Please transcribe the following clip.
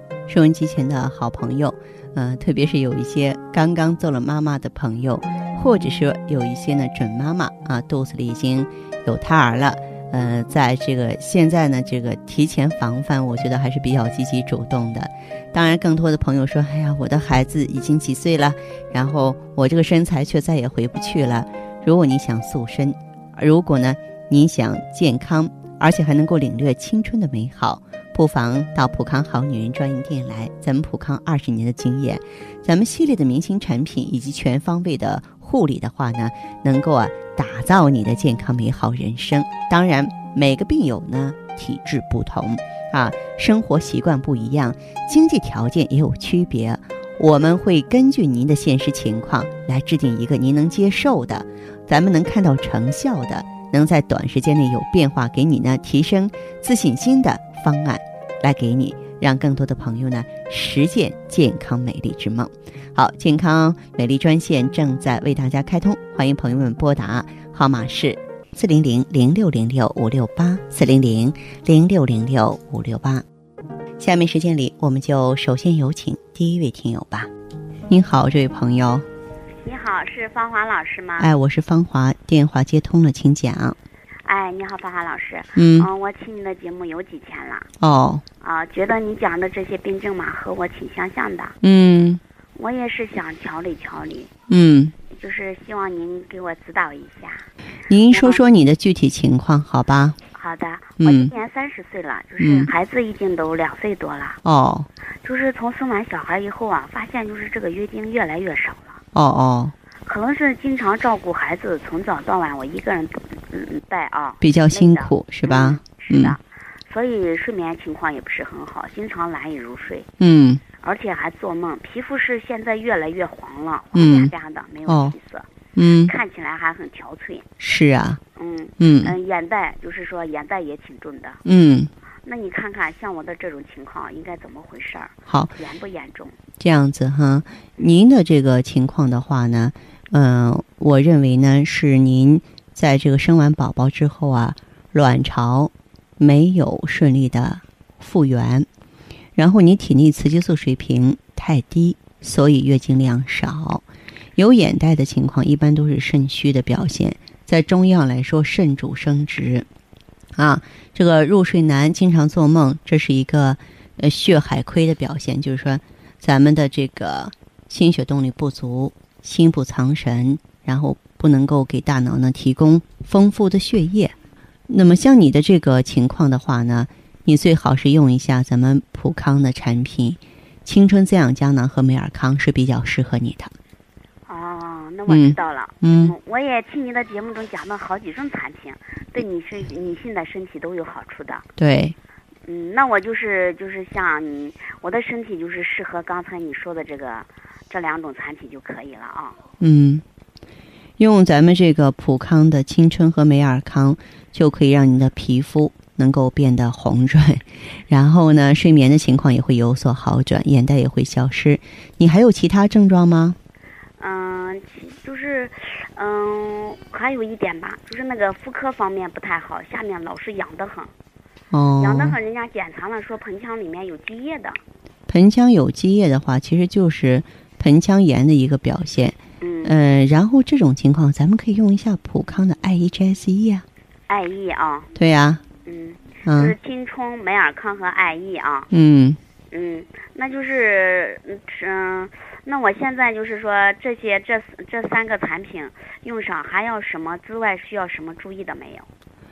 收音机前的好朋友，呃，特别是有一些刚刚做了妈妈的朋友。或者说有一些呢准妈妈啊，肚子里已经有胎儿了，呃，在这个现在呢，这个提前防范，我觉得还是比较积极主动的。当然，更多的朋友说：“哎呀，我的孩子已经几岁了，然后我这个身材却再也回不去了。”如果你想塑身，如果呢你想健康，而且还能够领略青春的美好。不妨到普康好女人专营店来，咱们普康二十年的经验，咱们系列的明星产品以及全方位的护理的话呢，能够啊打造你的健康美好人生。当然，每个病友呢体质不同啊，生活习惯不一样，经济条件也有区别。我们会根据您的现实情况来制定一个您能接受的，咱们能看到成效的，能在短时间内有变化，给你呢提升自信心的方案。来给你，让更多的朋友呢实践健康美丽之梦。好，健康美丽专线正在为大家开通，欢迎朋友们拨打，号码是四零零零六零六五六八四零零零六零六五六八。下面时间里，我们就首先有请第一位听友吧。您好，这位朋友，你好，是芳华老师吗？哎，我是芳华，电话接通了，请讲。哎，你好，芳华老师。嗯，嗯，我听你的节目有几天了哦，啊，觉得你讲的这些病症嘛和我挺相像的，嗯我也是想调理调理，嗯，就是希望您给我指导一下。您说说你的具体情况，好吧？好的，我嗯今年三十岁了，就是嗯孩子已经都两岁多了，哦就是从生完小孩以后啊，发现就是这个月经越来越少了，哦哦，可能是经常照顾孩子，从早到晚我一个人嗯嗯带啊，比较辛苦是吧？是的嗯，所以睡眠情况也不是很好，经常难以入睡。嗯而且还做梦，皮肤是现在越来越黄了，嗯黄加加的，没哦有起色，嗯，看起来还很憔悴。是啊，嗯嗯嗯，眼袋就是说眼袋也挺重的。嗯，那你看看像我的这种情况应该怎么回事儿？好，严不严重？这样子哈，您的这个情况的话呢，嗯、我认为呢是您在这个生完宝宝之后啊，卵巢没有顺利的复原，然后你体内雌激素水平太低，所以月经量少，有眼袋的情况一般都是肾虚的表现，在中药来说，肾主生殖，啊，这个入睡难，经常做梦，这是一个呃血海亏的表现，就是说。咱们的这个心血动力不足，心不藏神，然后不能够给大脑呢提供丰富的血液。那么像你的这个情况的话呢，你最好是用一下咱们普康的产品，青春滋养胶囊和美尔康是比较适合你的。哦，那我嗯知道了。嗯，我也听您的节目中讲了好几种产品，对你是女性的身体都有好处的。对，嗯，那我就是就是像你，我的身体就是适合刚才你说的这个这两种产品就可以了啊。嗯，用咱们这个普康的青春和美尔康，就可以让你的皮肤能够变得红润，然后呢，睡眠的情况也会有所好转，眼袋也会消失。你还有其他症状吗？嗯，其就是，嗯，还有一点吧，就是那个妇科方面不太好，下面老是痒得很，哦，痒得很，人家检查了说盆腔里面有积液的，盆腔有积液的话，其实就是盆腔炎的一个表现。嗯，嗯、然后这种情况，咱们可以用一下普康的 IEGSE 啊。爱意啊，对呀、嗯，就嗯是青春、美尔康和爱意啊，嗯嗯，那就是，嗯嗯，那我现在就是说这些这这三个产品用上还要什么之外需要什么注意的没有？